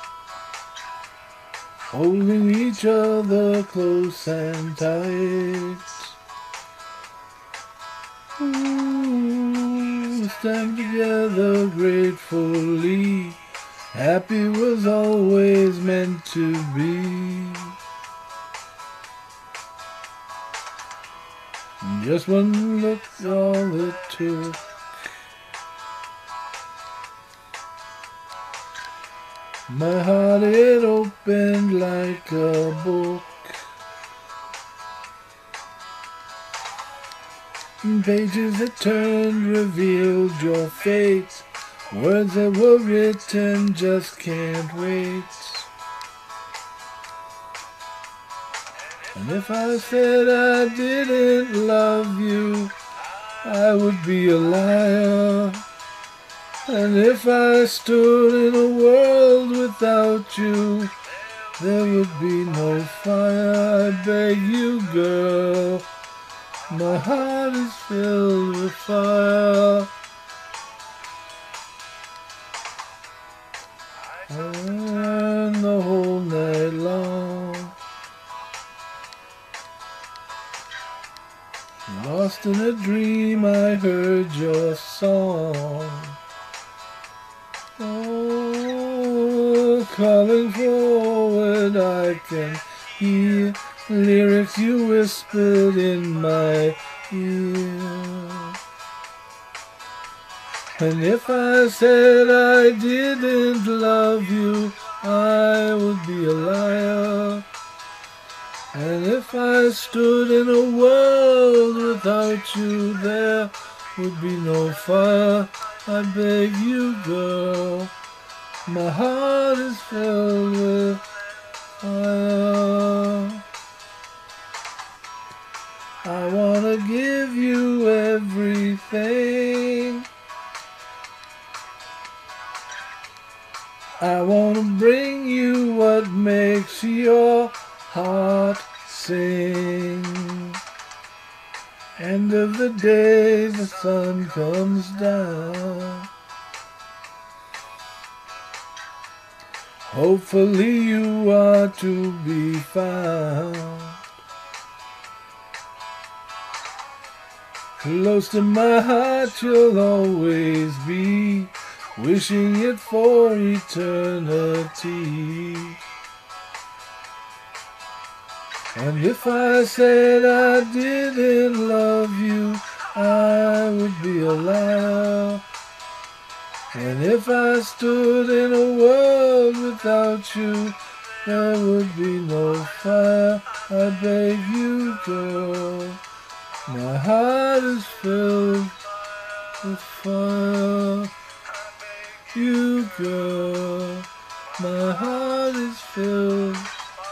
Holding each other close and tight. Ooh, stand together gratefully. Happy was always meant to be. Just one look, all it took. My heart it opened like a book. Pages that turned revealed your fate. Words that were written just can't wait. And if I said I didn't love you, I would be a liar. And if I stood in a world without you, there would be no fire. I beg you, girl. My heart is filled with fire. And Lost in a dream, I heard your song. Oh, calling forward, I can hear lyrics you whispered in my ear. And if I said I didn't love you, I would be a liar. And if I stood in a world without you, there would be no fire. I beg you, girl. My heart is filled with fire. I wanna give you everything. I wanna bring you what makes your heart sing. End of the day, the sun comes down. Hopefully you are to be found. Close to my heart you'll always be, wishing it for eternity. And if I said I didn't love you, I would be a liar. And if I stood in a world without you, there would be no fire. I beg you, girl. My heart is filled with fire. You, girl. My heart is filled